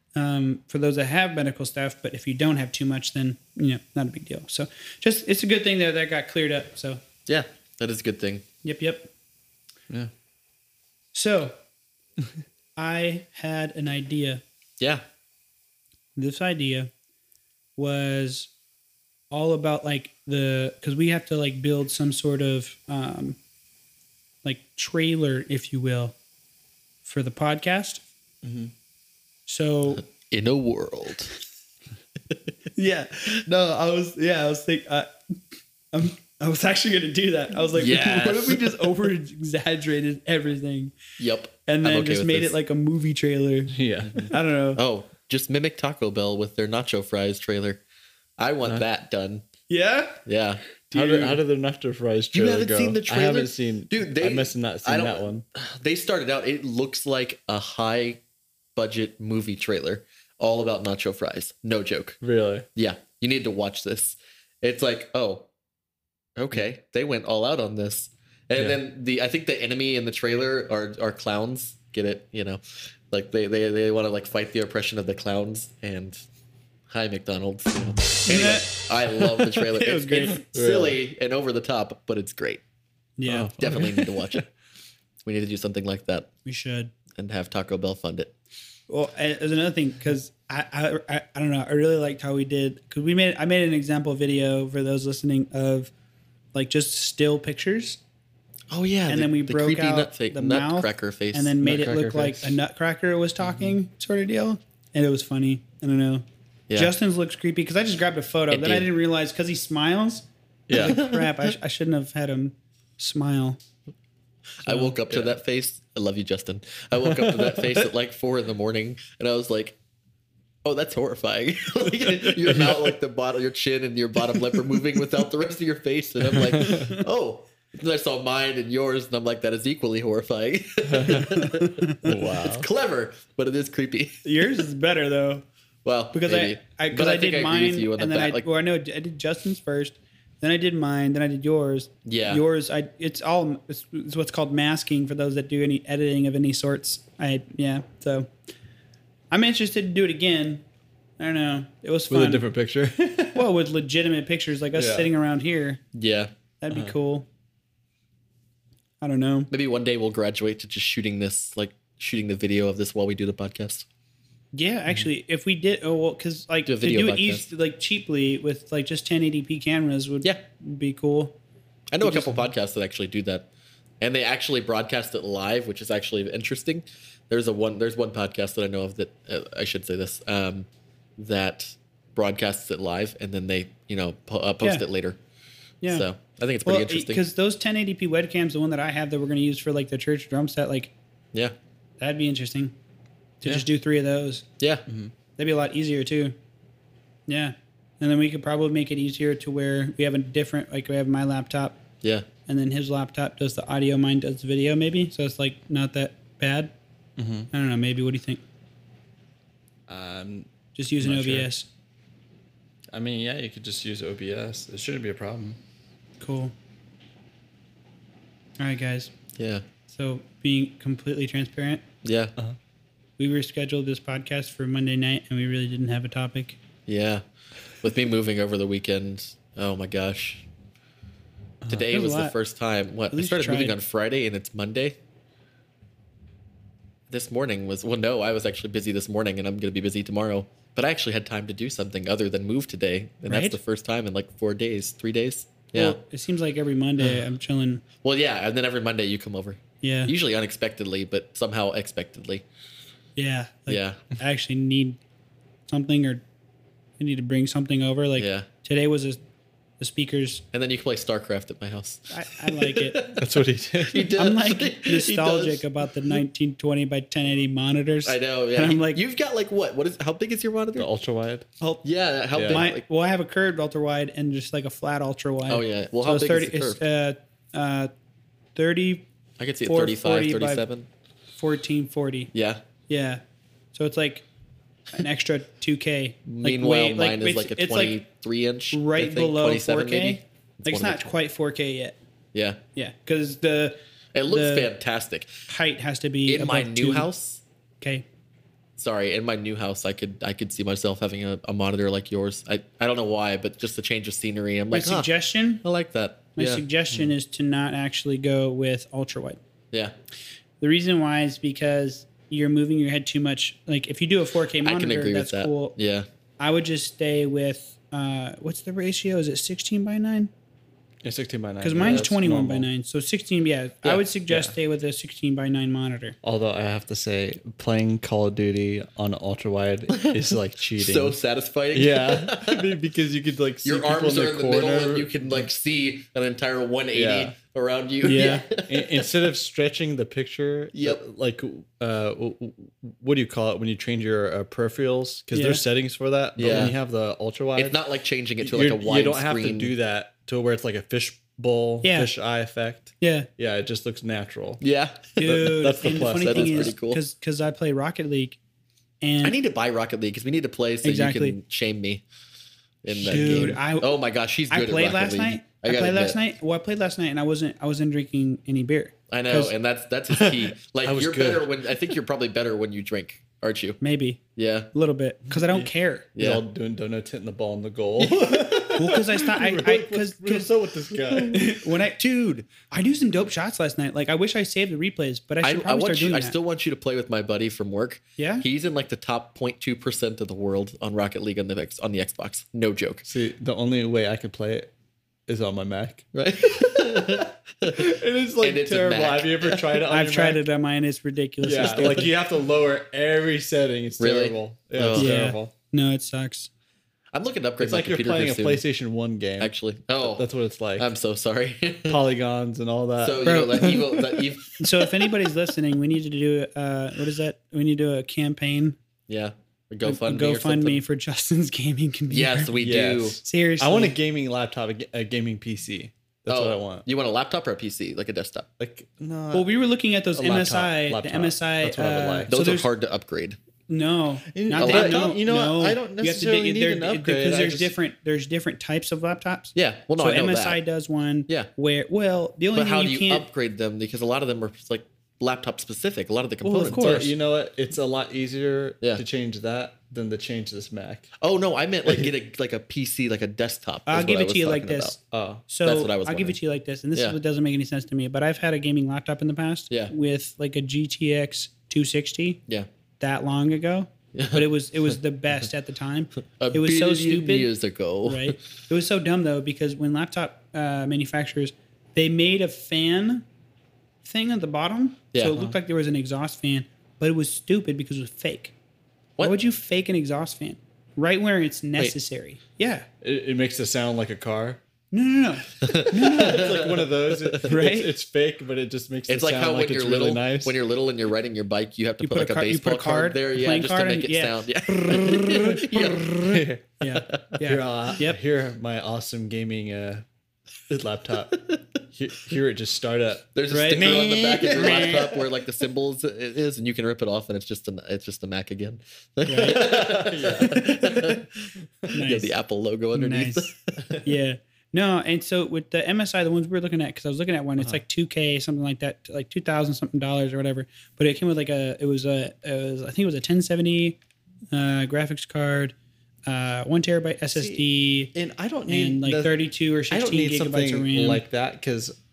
Um, for those that have medical stuff, but if you don't have too much, then you know not a big deal. So just it's a good thing that that got cleared up. So yeah, that is a good thing. yep, yep. Yeah. So I had an idea Yeah, this idea was all about like the because we have to like build some sort of um like trailer if you will for the Mm-hmm. podcast so in a world Yeah. No, I was. Yeah, I was thinking. Uh, I'm. I was actually gonna do that. I was like, Yes. what if we just over exaggerated everything Yep. and I'm then okay just with made this. it like a movie trailer? Yeah. I don't know. Oh, just mimic Taco Bell with their nacho fries trailer. I want that done. Yeah. Yeah. How did, Dude. how did the Nacho Fries You trailer haven't go? seen the I trailer? haven't seen. Dude, they- I must have not I seen don't- that one. They started out, it looks like a high budget movie trailer all about nacho fries. No joke. Really? Yeah. You need to watch this. It's like, oh, okay. They went all out on this. And Yeah. then the I think the enemy in the trailer are are clowns. Get it? You know. Like they they, they want to like fight the oppression of the clowns and hi McDonald's. you know. Anyway, I love the trailer. It it's, was great. it's silly and over the top, but it's great. Yeah. Oh. Definitely need to watch it. We need to do something like that We should. and have Taco Bell fund it. Well, and there's another thing because I, I I I don't know. I really liked how we did because we made I made an example video for those listening of like just still pictures Oh yeah, And then we broke out the mouth, nutcracker face, and then made it Nutcracker look like face. a nutcracker was talking sort of deal, and it was funny. I don't know. yeah. Justin's looks creepy because I just grabbed a photo, It then I did. didn't realize because he smiles. Yeah. Crap! I, sh- I shouldn't have had him smile. I woke up to that face. I love you, Justin. I woke up to that face at like four in the morning, and I was like, "Oh, that's horrifying." Like, your mouth, like the bottom, your chin and your bottom lip are moving without the rest of your face, and I'm like, "Oh." Then I saw mine and yours, and I'm like, "That is equally horrifying." wow. Clever, but it is creepy. Yours is better though. Well, because maybe. I, I, because But I, think did agree mine with you on the and then I fact, like, well I know I did Justin's first, then I did mine, then I did yours. Yeah. yours I it's all it's, it's what's called masking for those that do any editing of any sorts. I yeah so I'm interested to do it again. I don't know. It was With fun. a different picture. well, with legitimate pictures like us Yeah. sitting around here, yeah, that'd Uh-huh. be cool. I don't know. maybe one day we'll graduate to just shooting this, like shooting the video of this while we do the podcast. Yeah, actually, if we did, oh well, because like Mm-hmm. Do a to video do it podcast. easy, like cheaply with like just 1080p cameras would Yeah. be cool. I know a couple podcasts that actually do that, and they actually broadcast it live, which is actually interesting. There's a one. There's one podcast that I know of that uh, I should say this um, that broadcasts it live, and then they you know po- uh, post Yeah. it later. Yeah. So I think it's pretty interesting. Because those 1080p webcams, the one that I have that we're going to use for like the church drum set, like yeah, that'd be interesting to Yeah. just do three of those. yeah, That'd be a lot easier too. Yeah. And then we could probably make it easier to where we have a different, like we have my laptop yeah. and then his laptop does the audio, mine does the video maybe. So it's like not that bad. I don't know. Maybe what do you think? um, Just using Not sure. OBS. I mean, yeah, you could just use OBS. It shouldn't be a problem. Cool. All right, guys. Yeah, So being completely transparent, yeah, we were scheduled this podcast for Monday night, and we really didn't have a topic. yeah. With me moving over the weekend, oh my gosh. Today Uh, There's a was the lot. first time. What I least you started moving tried. on Friday, and it's Monday. This morning was well, no, I was actually busy this morning, and I'm going to be busy tomorrow. But I actually had time to do something other than move today, and Right? that's the first time in like four days, three days. Yeah. Well, it seems like every Monday I'm chilling. Well, yeah, and then every Monday you come over, Yeah. usually unexpectedly, but somehow expectedly. yeah. Like, yeah, I actually need something, or I need to bring something over. Like yeah. today was a, the speakers. And then you can play StarCraft at my house. I, I like it. That's what he did. He does. I'm like He does. nostalgic about the 1920 by 1080 monitors. I know. Yeah. And I'm You- like, you've got like what? What is? How big is your monitor? the ultra wide. Yeah. How Yeah. big? My, like- well, I have a curved ultra wide and just like a flat ultra wide. oh yeah. Well, So how it's big 30, is the curve? it's uh, uh, 30, I could see it 4, 35, 40 by- 37. 14, 40. Yeah. Yeah. So it's like an extra 2K. Meanwhile, way- mine is it's- like a it's 23 inch. I right think, below 27 4K. maybe. Like it's one of not quite 4K yet. the- Yeah. Yeah, because the It looks The- fantastic. height has to be In my above new two- house, Oh Okay. sorry, in my new house, I could I could see myself having a, a monitor like yours. I, I don't know why, but just the change of scenery. I'm My like, huh, suggestion, I like that. my yeah. Hmm. suggestion is to not actually go with ultra wide. yeah. The reason why is because you're moving your head too much. Like if you do a 4K I can monitor, agree that's with that. cool. Yeah. I would just stay with uh, what's the ratio? Is it 16 by 9? Yeah, 16 by 9. Because yeah, mine's that's 21 by normal. 9. So 16, yeah. I Yeah, would suggest yeah. stay with a 16 by 9 monitor. Although I have to say, playing Call of Duty on ultra wide is like cheating. So satisfying. yeah, I mean, because you could like see Your people arms in are the in the corner. middle and you can like see an entire 180 Yeah. around you. yeah. In- Instead of stretching the picture, Yep. uh, Like, uh, w- w- what do you call it when you change your uh, peripherals? Because Yeah. there's settings for that. But Yeah. when you have the ultra wide, It's not like changing it to like a you're- wide you don't have to screen. do that to where it's like a fish bowl, Yeah. fish eye effect. Yeah. Yeah, it just looks natural. Yeah. Dude. that's the and plus. the funny That thing is is, pretty cool. because I play Rocket League, and I need to buy Rocket League because we need to play so Exactly. you can shame me in that Dude, game. I- oh my gosh, he's good I at played Rocket last League. night. I, I, gotta played last admit. night. Well, I played last night, and I wasn't. I wasn't drinking any beer. I 'Cause know, and that's that's his key. Like I was you're good. better when I think you're probably better when you drink, aren't you? Maybe Yeah. a little bit, because I don't care. Yeah. Yeah. all doing donuts hitting the ball in the goal. Well, because I stopped. I because because so with this guy. when I dude, I knew some dope shots last night. Like I wish I saved the replays, but I I, should probably I start want doing you, I that. still want you to play with my buddy from work. Yeah? He's in like the top 0.2 percent of the world on Rocket League on the X, on the Xbox. No joke. See, the only way I can play it is on my Mac. Right? It is like And it's a terrible. Mac. Have you ever tried it? On I've your tried Mac? it on mine. It's ridiculous. Yeah, It's stupid. like you have to lower every setting. It's Really? Oh. terrible. Yeah, it's Ugh. Yeah. terrible. no, it sucks. I'm looking to upgrade It's my like you're computer playing a here soon, PlayStation One game. Actually. Oh That's what it's like. I'm so sorry. Polygons and all that. so you uh, Bro. know that evil that evil So if anybody's listening, we need to do uh, what is that? We need to do a campaign. Yeah. A a- a GoFundMe. or something. GoFundMe for Justin's gaming computer. Yes, we do. Yes. seriously. I want a gaming laptop, a ga- a gaming PC. That's what I want. Oh, You want a laptop or a PC, like a desktop? Like no, Well, we were looking at those A laptop, MSI, laptop. the MSI. That's what I would uh, like. so Those are there's- hard to upgrade. No, You- not a that. laptop? No, You know what? no. I don't You have to necessarily dig- need an they're- upgrade. because I there's just- different. There's different types of laptops. Yeah. Well, no, so I know MSI that. does one. Yeah. Where well, the only But thing how do you, you can't. upgrade them? Because a lot of them are like laptop specific. A lot of the Well, components. of But course. you know what? It's a lot easier Yeah. to change that than to change this Mac. Oh no, I meant like get a like a PC, like a desktop. I'll is give what I it was to you talking like this. about. Oh, So That's what I was will give it wondering. to you like this, and this Yeah. is what doesn't make any sense to me. But I've had a gaming laptop in the past. Yeah. With like a GTX 260 Yeah. that long ago, but it was it was the best at the time. A it was so billion stupid. years ago. right? It was so dumb though because when laptop uh, manufacturers they made a fan thing at the bottom, Yeah. so it looked like there was an exhaust fan, but it was stupid because it was fake. Why What? would you fake an exhaust fan right where it's necessary? Yeah, it, it makes it sound like a car. no, no, no. It's like one of those. It- Right? It's, it's fake, but it just makes It's it like sound how when like you're it's little, really nice. when you're little and you're riding your bike, you have to You put, put like a a car- you put a baseball card, card, there, yeah, playing just card, to and- make it yeah. sound. Yeah. yeah. yeah, yeah. Here, uh, Yep. here, my awesome gaming uh, laptop. here, here it just start up. There's a Right. sticker on the back of your laptop where like the symbols i- is, and you can rip it off, and it's just an it's just a Mac again. Yeah, Nice. the Apple logo underneath. Nice. yeah. No, and so with the MSI, the ones we were looking at, because I was looking at one, Uh-huh. it's like 2K, something like that, like 2,000 something dollars or whatever. But it came with like a, it was a, it was, I think it was a 1070 uh, graphics card, uh, one terabyte SSD, And I don't need and like the- 32 or I 16 don't need gigabytes of RAM. something like that because